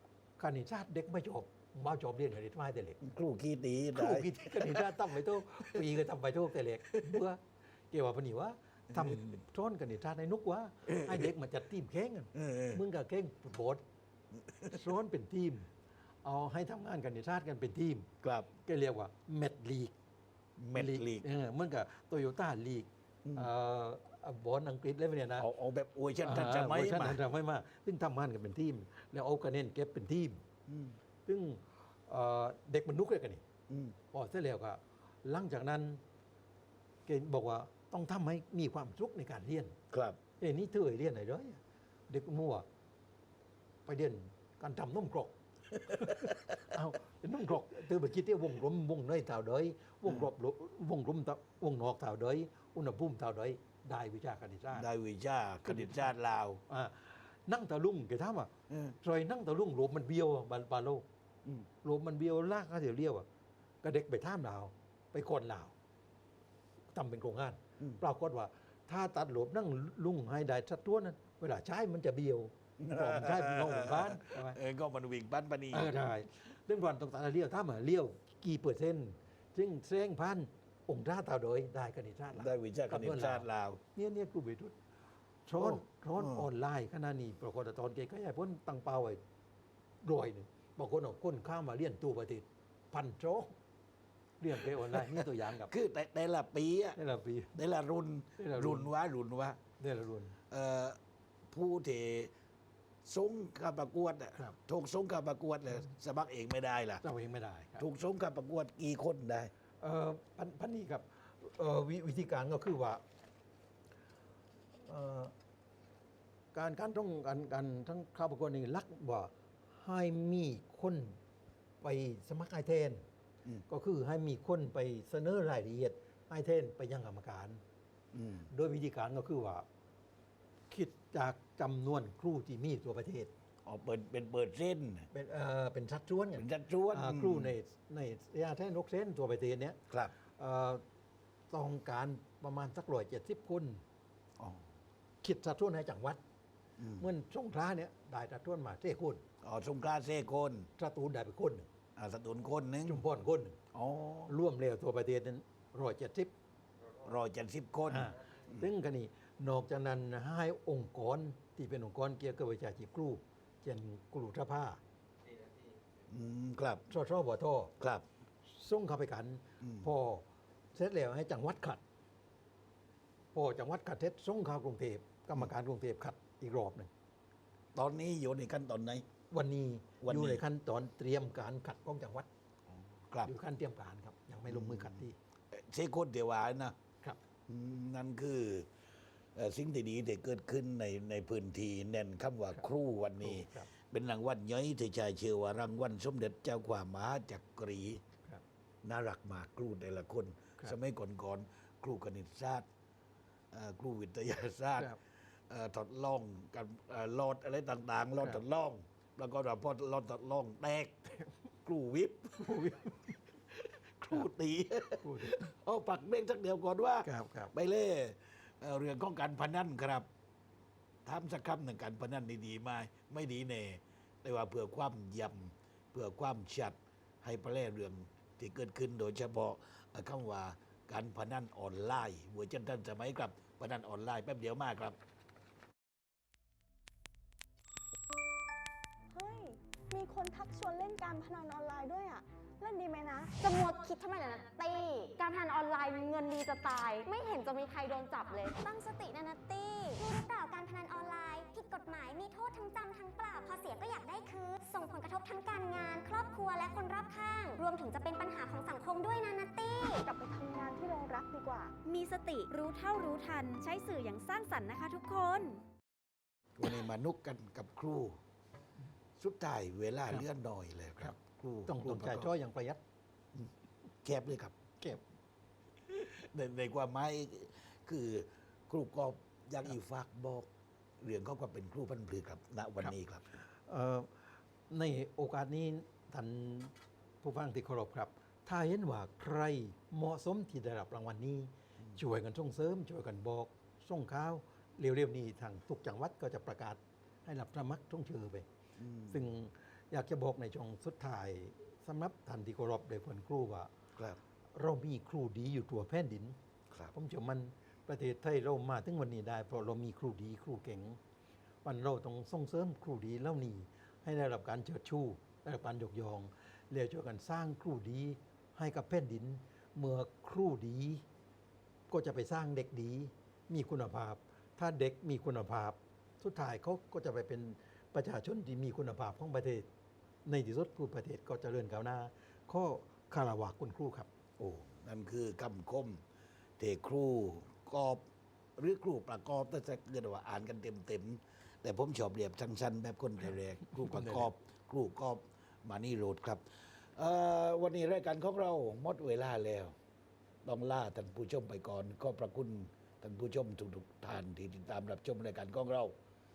คณิตศาสตร์เด็กไม่จบ มาจบเรียนคณิตมาแต่เล็กครูกีตีครูได้กิจคณิตศาสตร์ตั้งไปโตปีก็ทำไปโตแต่เล็กเบื่อเกว่าพนีว่าทำซ้อนคณิตศาสตร์ในนุกว่าให้เด็กมาจัดทีมแข่งกันเออเออมึงกับแข่งฟุตบอลซ้อนเป็นทีม เอาให้ทำงานคณิตศาสตร์กันเป็นทีมครับก็เรียกว่าเมดลีก เมดลีก เออเหมือนกับโตโยต้าลีกอืมเอ่อบอลอังกฤษเลยเนี่ยนะเอาเอาแบบอวยชันทันจะไหมเวอร์ชันมาทันสมัยมาซึ่งทำงานกันเป็นทีม แล้วเอาคะแนนเก็บเป็นทีมอืม ซึ่งเอ่อเด็กมันนุกเลยกันนี่อืมพอเสร็จแล้วก็หลังจากนั้นเกณฑ์บอกว่าต้องทำให้มีความสุขในการเรียน ครับ เอ้นี่เธอเรียนไหนเลยเด็กมั่วไปเรียนการทำนมกรอกเอาเป็นนมกรอกเธอไปคิดที่วงกลมวงในเท่าใดวงกรอบวงกลมเท่าวงนอกเท่าใดอุณหภูมิเท่าใดได้วิชาคณิตศาสตร์ได้วิชาคณิตศาสตร์ลาวอ่านั่งตะลุงแกถามว่าเออซอยนั่งตะลุงโลมมันเบี้ยวอะบานบานโลอืมโลมมันเบี้ยวลากก็เดี๋ยวเลี้ยวอะก็เด็กไปท่ามลาว ไปกอนลาวทำเป็นโครงงานอืมปรากฏว่า ถ้าตัดโลบนั่งลุงให้ได้สัดตัวนั้น เวลาใช้มันจะเบี้ยวพอมันใช้เป็นน้องหมู่บ้านใช่ไหมเออก็มันวิ่งปั้นปนีเออได้เรื่องวันต้องตัดเลี้ยวถ้ามาเลี้ยวกี่เปอร์เซ็นต์ซึ่งเส้งพันองค์ราตาโดยได้คณิตศาสตร์ลาวได้วิชาคณิตศาสตร์ลาวเนี่ยเนี่ยครูวิทุตช้อนโอ้ช้อนอ๋อออนไลน์ขณะนี้ปรากฏว่าตอนเกก็ให้พ้นตั้งเป้าไว้รวยหนึ่ง บางคนเอาคนข้ามมาเรียนตัวประเทศพันโจเรียนไปออนไลน์นี่ตัวอย่างกับคือแต่แต่ละปีอะนี่ละปี แต่ละรุ่นแต่ละรุ่รุ่นนว่ารุ่นว่านี่ละรุ่น เอ่อผู้ที่ส่งเข้าประกวดอะครับ ถูกส่งเข้าประกวดเลยสมัครเองไม่ได้ล่ะ เราเองไม่ได้ครับ ถูกส่งเข้าประกวดกี่คนได้ เอ่อพันพันนี้ครับเอ่อววิธีการก็คือว่าเอ่อการการต้องการการทั้งเข้าประกวดนี่ลักว่า ให้มีคนไปสมัครไอเทน อืม ก็คือให้มีคนไปเสนอรายละเอียดไอเทนไปยังกรรมการ อืม โดยวิธีการก็คือว่า คิดจากจำนวนครูที่มีตัวประเทศ อ๋อเปิดเป็นเปิดเส้น เป็นเอ่อเป็นชัดชวนกัเป็นนจัดจวนอ่าครูในในระยะแท่นกเส้นตัวประเทศเนี้ยครับเอ่อต้องการประมาณสักร้อยเจ็ดสิบคน อ๋อคิดสัดส่วนให้จังหวัด อืม เมื่อสงขลาเนี่ยได้สัดส่วนมาเจ้คน อ๋อสงกรานต์เซโคนสตูลได้ไปคนหนึ่งอ่าสตุนคนหนึงจุมพรคนหนึ่งอ๋อร่วมเร็วตัวประเทศนั้นร้อยเจ็ดสิบรอยจัดสิบคนซึ่งกันนี้นอกจากนั้นให้องค์กรที่เป็นองค์กรเกี่ยวกับวิชาชีพครูเช่นครูทภาอืมครับสชบทครับ ส่งเข้าไปกันอืม พอเสร็จแล้วให้จังหวัดขัด พอจังหวัดขัดเสร็จส่งเข้ากรุงเทพกรรมการกรุงเทพขัดอีกรอบหนึ่งตอนนี้อยู่ในขั้นตอนไหน วันนี้วันนี้ อยู่ในขั้นตอนเตรียมการขัดของจังหวัดครับอยู่ขั้นเตรียมการครับยังไม่ลงมือขัดที่เซโคนเดียวานะครับ อืมนั่นคือเอ่อสิ่งที่ดีที่เกิดขึ้นในในพื้นที่แน่นคำว่าครูวันนี้ ครับ เป็นรางวัลย่อยที่ชายเชื่อว่ารางวัลสมเด็จเจ้าความมหาจักรี ครับ น่ารักมากครูแต่ละคน ครับสมัยก่อนๆครูคณิตศาสตร์เอ่อครูวิทยาศาสตร์ครับเอ่อทดลองกันเอ่อลอดอะไรต่างๆลอดครับ ทดลอง แล้วก็เราพอลอดทดลองแตกครูวิบครูตีพูดเอาปักเบ้งสักเดียวก่อนว่าครับครับ ไปเล่เอ่อเรื่องของการพนันครับทำสักคำหนึ่งการพนันดีๆไหมาไม่ดีเน่แต่ว่าเพื่อความยำเพื่อความชัดให้ไปเล่เรื่องที่เกิดขึ้นโดยเฉพาะเอ่อคำว่าการพนันออนไลน์เวอร์ชันทันสมัยครับพนันออนไลน์แป๊บเดียวมากครับ มีคนทักชวนเล่นการพนันออนไลน์ด้วยอะเล่นดีไหมนะ จะมัวคิดทำไมล่ะนัตตี้ การพนันออนไลน์เงินดีจะตาย ไม่เห็นจะมีใครโดนจับเลย ตั้งสตินะนัตตี้รู้หรือเปล่าการพนันออนไลน์ ผิดกฎหมายมีโทษทั้งจำทั้งปรับพอเสียก็อยากได้คืนส่งผลกระทบทั้งการงาน ครอบครัวและคนรอบข้าง รวมถึงจะเป็นปัญหาของสังคมด้วยนะนัตตี้กลับไปทำงานที่โรงรักดีกว่า มีสติรู้เท่ารู้ทัน ใช้สื่ออย่างสร้างสรรค์นะคะทุกคน วันนี้มานุกกันกับครู สุดท้ายเวลาครับเลื่อนหน่อยเลยครับครูต้องครูต้องประใช้กบช่อยอย่างประหยัดแคบเลยครับ เก็บในในความหมายคือครูกอบอยังอีกฝากบอกเรื่องเขาก็เป็นครูพันธุ์พือครับณวันนี้ครับเอ่อในโอกาสนี้ท่านผู้ฟังที่เคารพครับ ถ้าเห็นว่าใครเหมาะสมที่ได้รับรางวัลนี้ ช่วยกันส่งเสริม ช่วยกันบอก ส่งข่าว เร็วๆนี้ทางทุกจังหวัดก็จะประกาศให้รับสมัครท่องชื่อไป ซึ่งอยากจะบอกในช่วงสุดท้ายสำหรับท่านที่เคารพโดยผลครูว่าครับ เรามีครูดีอยู่ตัวแผ่นดินครับผมเชื่อมันประเทศไทยเรามาถึงวันนี้ได้ เพราะเรามีครูดีครูเก่งวันเราต้องส่งเสริมครูดีเหล่านี้ให้ได้รับการเชิดชูได้รับการยกยองแล้วช่วยกันสร้างครูดีให้กับแผ่นดิน เมื่อครูดี ก็จะไปสร้างเด็กดี มีคุณภาพ ถ้าเด็กมีคุณภาพ สุดท้ายเขาก็จะไปเป็น ประชาชนที่มีคุณภาพของประเทศ ในที่สุดผู้ประเทศก็เจริญก้าวหน้า ข้อคารวะคุณครูครับ โอ้นั่นคือคำคมเทครูกอบหรือครูประกอบถ้าจะเกิดว่าอ่านกันเต็มเต็มๆแต่ผมชอบเรียบสั้นๆแบบคนแรกครูประกอบ ครูกอบมานี่โรดครับวันนี้รายการของเราหมดเวลาแล้ว ต้องล่าท่านผู้ชมไปก่อน ก็ประคุณท่านผู้ชมทุกๆท่านที่ติดตามรับชมรายการของเรา